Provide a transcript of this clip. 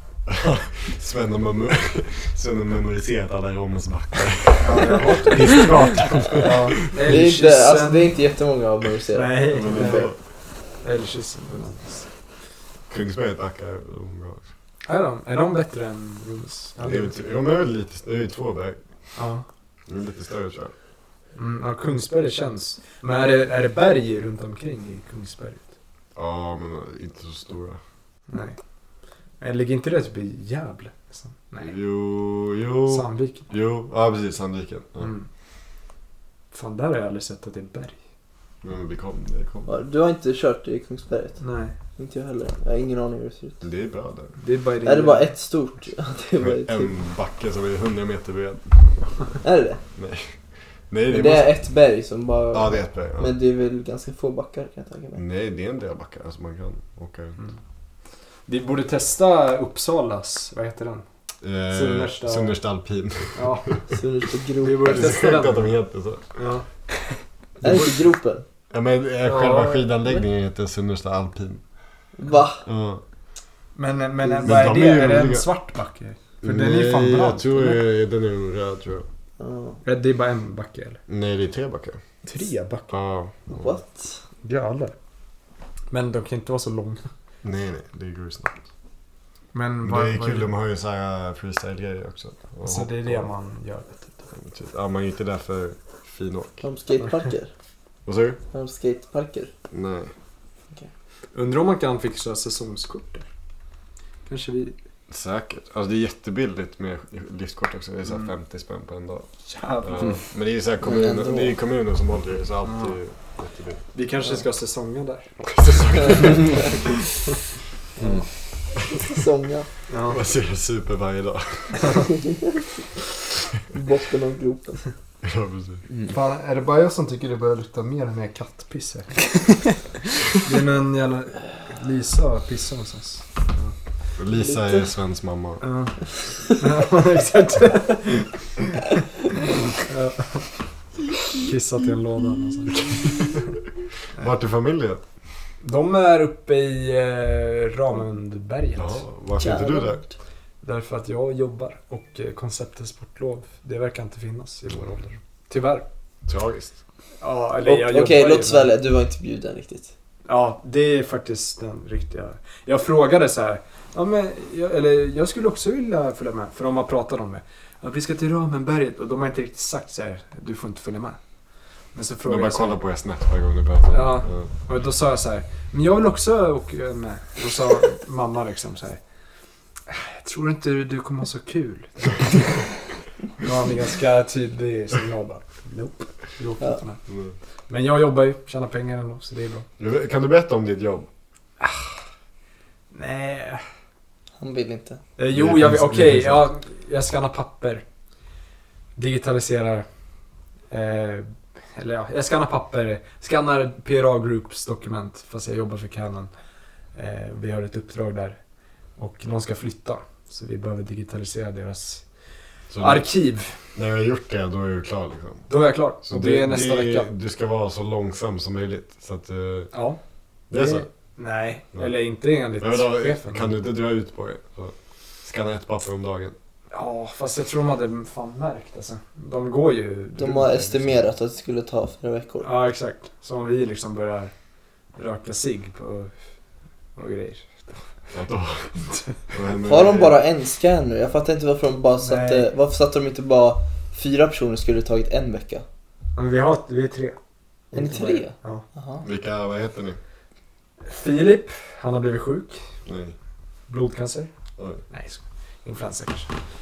Sven har memor- Sven har memoriserat alla Romens backar. Ja, jag har Diskkartan. Ja, Det är, inte, alltså, det är inte jättemånga av dem vi ser. Nej, Men ändå, Älgkyssen. Kungsberget backar är de bra. Är de, är de bättre än Rooms? Det är väl typ- De är väl lite, det är ju två berg. Ja. De är lite större tror jag. Mm, ja, Kungsberg det känns. Men är det, är det berg runt omkring i Kungsberget? Ja, men inte så stora. Nej. Eller ligger inte det typ i Gävle? nästan? Nej. Jo, jo. Sandviken? Jo, ja precis, Sandviken. Ja. Mm. Fan, där har jag aldrig sett att det är berg. Men vi kom, det kom. Ja, Du har inte kört i Kungsberget? Nej. Inte jag heller. Jag har ingen aning hur det ser ut. Det är bra där. Det är bara Är det bara ett stort? Ja, det är, bara ett typ. En backe som är 100 meter bred. är det det? Nej, det Men är, det massa... är ett berg som bara... Ja, det Mm. är ett berg. Ja. Men det är väl ganska få backar kan jag tänka mig. Nej, det är en del backar som man kan åka ut. Mm. Vi borde testa Uppsalas, vad heter den? Eh, Sunnersta- Sunnersta alpin. Ja. Ser ut på Det gropen. var ju så testa sjukt den. att de heter så. ja. Är det inte gropen? Ja, men eh, Ja. själva skidanläggningen heter Sunnersta alpin. Va? Ja. Men, men, Men vad är de det? är ju Är det en roliga. svart backe? För den är ju Nej, fan brant, jag tror eller? eh, den är röd tror jag. Ja. Ja, Eh, det är bara en backe eller? Nej, det är tre backar. Tre backar? Ja. What? Jävlar. Men de kan inte vara så långa. Nej, nej, det går ju snabbt. Men Men vad, det är vad kul, de har ju så här eh, freestyle-grejer också. Och Så det är hoppa. det man gör. Typ. Ja, man är ju inte där för finåk. Har de skateparker? Vad säger du? Har de skateparker? Nej. Undrar om man kan fixa säsongskort där? Kanske vi... Säkert. Alltså det är jättebilligt med liftkort också. Det är så här Mm. 50 spänn på en dag. Jävlar. Ja, Men det är ju så här Men ändå. kommunen, det är ju kommunen som håller det så allt är ju jättebilligt. Vi kanske ska ha säsonger där. Säsonga. Ja. Man ser super varje dag. Botten av gropen. Ja precis. Fan, är det bara jag som tycker det börjar lukta mer och mer kattpiss här? det är någon jävla... Lisa pissar hos oss. Och Lisa är Svens mamma. Ja. ja, exakt. ja. Kissat i en låda någonstans. Vart är familjen? De är uppe i eh, Ramundberget. Ja, varför är inte du där? Därför att jag jobbar och eh, konceptet sportlov, det verkar inte finnas i vår ålder. Tyvärr. Tragiskt. Ja, eller jag Och- jobbar Okej, ju, låt men- oss välja. Du var inte bjuden riktigt. Ja, det är faktiskt den riktiga. Jag frågade så här. Ja, men jag, eller jag skulle också vilja följa med, för de har pratat om det. Ja, vi ska till Ramenberget och de har inte riktigt sagt så här. Du får inte följa med. Men så De frågade bara jag så här, kollar på er snett varje gång du pratar. Ja. Och då sa jag så här, men jag vill också åka med. Då sa mamma liksom så här, jag tror inte du kommer ha så kul. Det var en ganska tydlig signal bara, nope, du åker inte med. Mm. Men jag jobbar ju, tjänar pengar ändå, så det är bra. Mm. Kan du berätta om ditt jobb? Nej. Han vill inte. Eh, jo, Det jag, finns- okej, det finns jag, jag skannar papper. Digitaliserar. Eh, eller ja, jag skannar papper. Skannar PRA Groups dokument fast jag jobbar för Canon. Eh, vi har ett uppdrag där. Och de ska flytta. Så vi behöver digitalisera deras Så arkiv. när jag har gjort det, då är du klar liksom. Då är jag klar. Så och det, är nästa vecka. Du ska vara så långsam som möjligt. Så att, eh, Ja. det är så. Nej, Ja. eller inte enligt Men vadå, chefen. kan du inte dra ut på det? Så Skanna ett papper om dagen. Ja, fast jag tror de hade fan märkt alltså. De går ju... De har estimerat att det skulle ta fyra veckor. Ja, exakt. Så om vi liksom börjar röka cigg på och grejer. Har de bara en scanner? Jag fattar inte varför de bara satte... Nej. Varför satte de inte bara fyra personer skulle det tagit en vecka? Men vi, har, vi är tre. Är ni tre? Ja. Jaha. Vilka, vad heter ni? Filip, han har blivit sjuk. Nej. Blodcancer. Oj. Nej, så. influensa kanske.